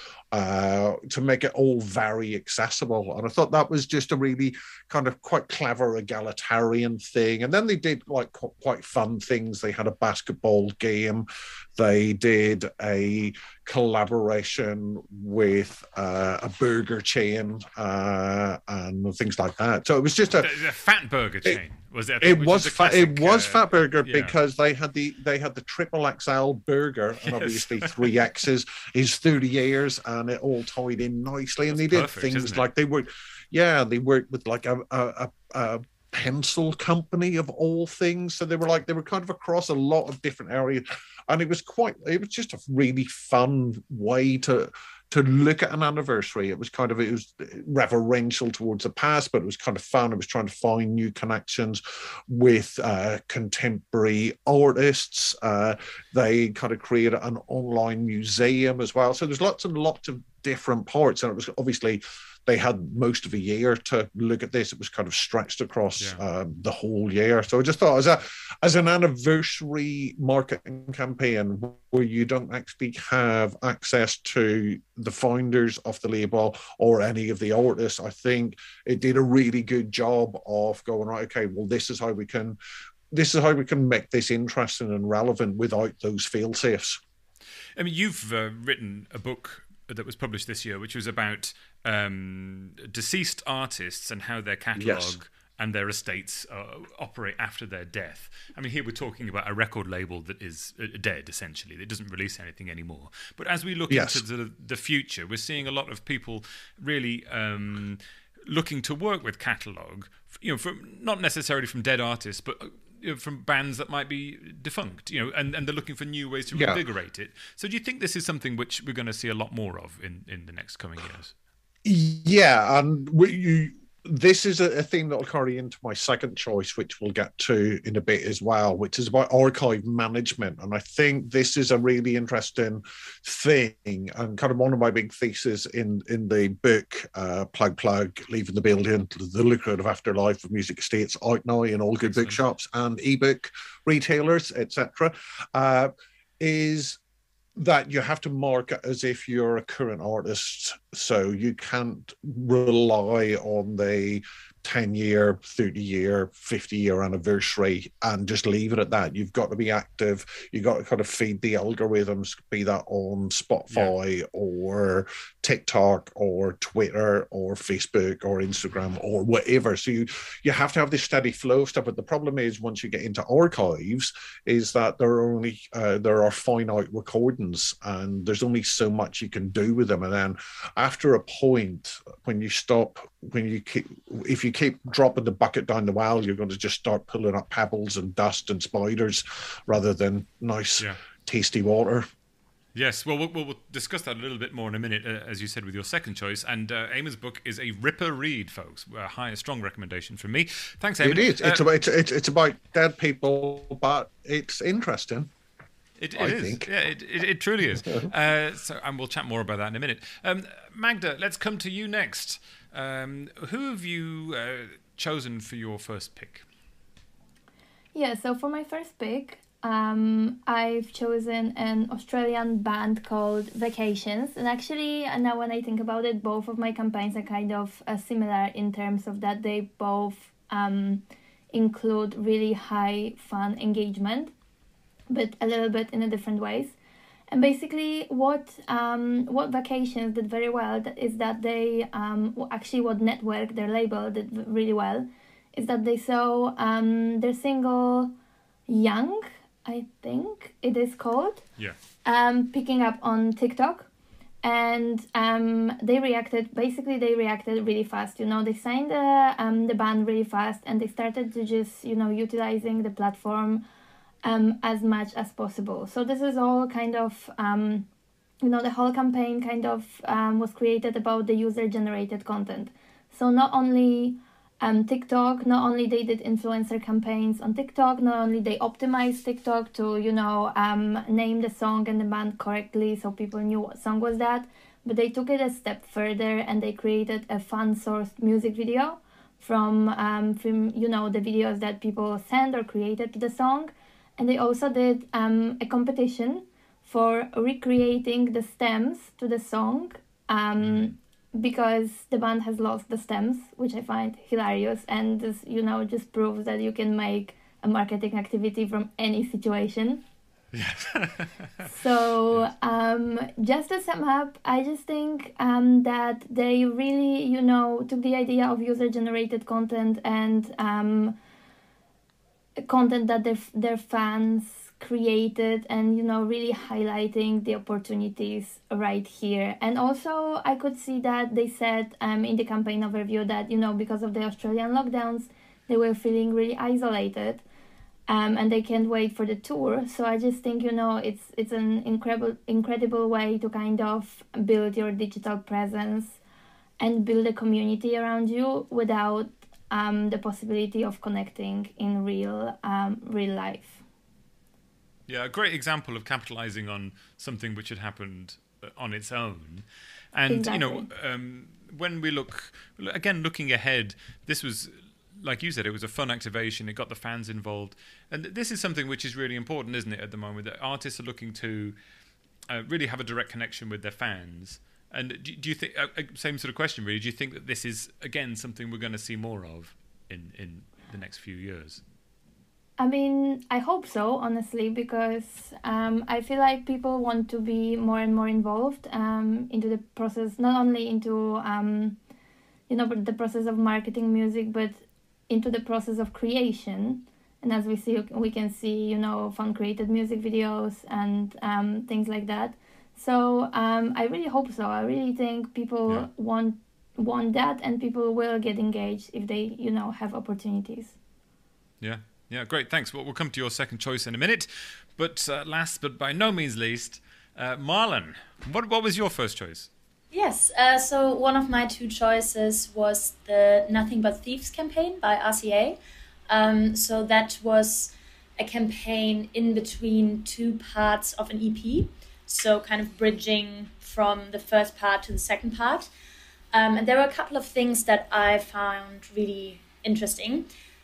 uh, to make it all very accessible. And I thought that was just a really kind of quite clever egalitarian thing. And then they did like quite fun things. They had a basketball game. They did a collaboration with uh, a burger chain uh, and things like that. So it was just a, the, the fat burger chain. It, was it? It was fat. Classic, it was uh, Fatburger yeah. because they had the they had the triple XL burger and yes. obviously three X's is thirty years and it all tied in nicely. And That's they did perfect, things like they were, yeah, they worked with like a, a, a pencil company of all things. So they were like they were kind of across a lot of different areas, and it was quite. It was just a really fun way to to look at an anniversary. It was kind of it was reverential towards the past, but it was kind of fun. It was trying to find new connections with uh, contemporary artists. Uh, they kind of created an online museum as well. So there's lots and lots of different parts, and it was obviously they had most of a year to look at this. It was kind of stretched across yeah. um, the whole year. So I just thought, as a as an anniversary marketing campaign where you don't actually have access to the founders of the label or any of the artists, I think it did a really good job of going right. Okay, well, this is how we can this is how we can make this interesting and relevant without those fail safes. I mean, you've uh, written a book that was published this year, which was about um, deceased artists and how their catalogue yes. and their estates uh, operate after their death. I mean, here we're talking about a record label that is uh, dead, essentially, that doesn't release anything anymore. But as we look yes. into the, the, future, we're seeing a lot of people really. Um, looking to work with catalogue, you know, from not necessarily from dead artists, but from bands that might be defunct, you know, and, and they're looking for new ways to reinvigorate yeah. it. So do you think this is something which we're going to see a lot more of in, in the next coming years? Yeah, and we, you this is a, theme that will carry into my second choice, which we'll get to in a bit as well, which is about archive management. And I think this is a really interesting thing and kind of one of my big theses in, in the book, uh, Plug Plug, Leaving the Building, The Lucrative Afterlife of Music Estates, out now in all good bookshops and ebook retailers, etc. Uh, is that you have to market as if you're a current artist. So you can't rely on the 10 year, 30 year, 50 year anniversary and just leave it at that. You've got to be active. You've got to kind of feed the algorithms, be that on Spotify yeah. or TikTok or Twitter or Facebook or Instagram or whatever. So you, you have to have this steady flow of stuff. But the problem is once you get into archives, is that there are only uh, there are finite recordings and there's only so much you can do with them. And then after a point, when you stop, when you keep if you keep dropping the bucket down the well, you're going to just start pulling up pebbles and dust and spiders rather than nice, yeah. tasty water. Yes, well, well, we'll discuss that a little bit more in a minute, uh, as you said, with your second choice. And uh, Eamonn's book is a ripper read, folks. A high, a strong recommendation from me. Thanks, Eamonn. It is. Uh, it's, about, it's, it's about dead people, but it's interesting. It, it is. Think. Yeah, it, it, it, truly is. Uh, so, and we'll chat more about that in a minute. Um, Magda, let's come to you next. Um, who have you uh, chosen for your first pick? Yeah, so for my first pick, um, I've chosen an Australian band called Vacations. And actually, now when I think about it, both of my campaigns are kind of uh, similar in terms of that they both um, include really high fun engagement, but a little bit in a different ways. And basically, what um, what Vacations did very well is that they um, actually what Nettwerk their label did really well is that they saw um, their single "Young," I think it is called. Yeah. Um, picking up on TikTok, and um, they reacted. Basically, they reacted really fast. You know, they signed the um the band really fast, and they started to just you know utilizing the platform um, as much as possible. So this is all kind of um, you know the whole campaign kind of um, was created about the user generated content. So not only um, TikTok, not only they did influencer campaigns on TikTok, not only they optimized TikTok to you know um, name the song and the band correctly so people knew what song was that, but they took it a step further and they created a fan sourced music video from um, from you know the videos that people send or created to the song and they also did um, a competition for recreating the stems to the song um, mm. because the band has lost the stems, which I find hilarious, and this, you know just proves that you can make a marketing activity from any situation. Yeah. so um, just to sum up, I just think um, that they really, you know, took the idea of user-generated content and um, content that their, their fans created and you know really highlighting the opportunities right here. And also i could see that they said um, in the campaign overview that you know because of the australian lockdowns they were feeling really isolated um, and they can't wait for the tour. So i just think you know it's it's an incredible incredible way to kind of build your digital presence and build a community around you without um, the possibility of connecting in real um, real life. Yeah, a great example of capitalizing on something which had happened uh, on its own, and exactly. you know. Um, when we look again, looking ahead, this was like you said, it was a fun activation. It got the fans involved, and this is something which is really important, isn't it? At the moment, that artists are looking to uh, really have a direct connection with their fans. And do, do you think uh, uh, same sort of question? Really, do you think that this is again something we're going to see more of in in the next few years? I mean, I hope so, honestly, because um, I feel like people want to be more and more involved um, into the process, not only into um, you know the process of marketing music, but into the process of creation. And as we see, we can see you know fan created music videos and um, things like that. So um, I really hope so. I really think people yeah. want want that, and people will get engaged if they you know have opportunities. Yeah, yeah, great. Thanks. Well, we'll come to your second choice in a minute. But uh, last but by no means least, uh, Marlen, what, what was your first choice? Yes, uh, so one of my two choices was the Nothing But Thieves campaign by RCA. Um, so that was a campaign in between two parts of an EP, so kind of bridging from the first part to the second part. Um, and there were a couple of things that I found really interesting.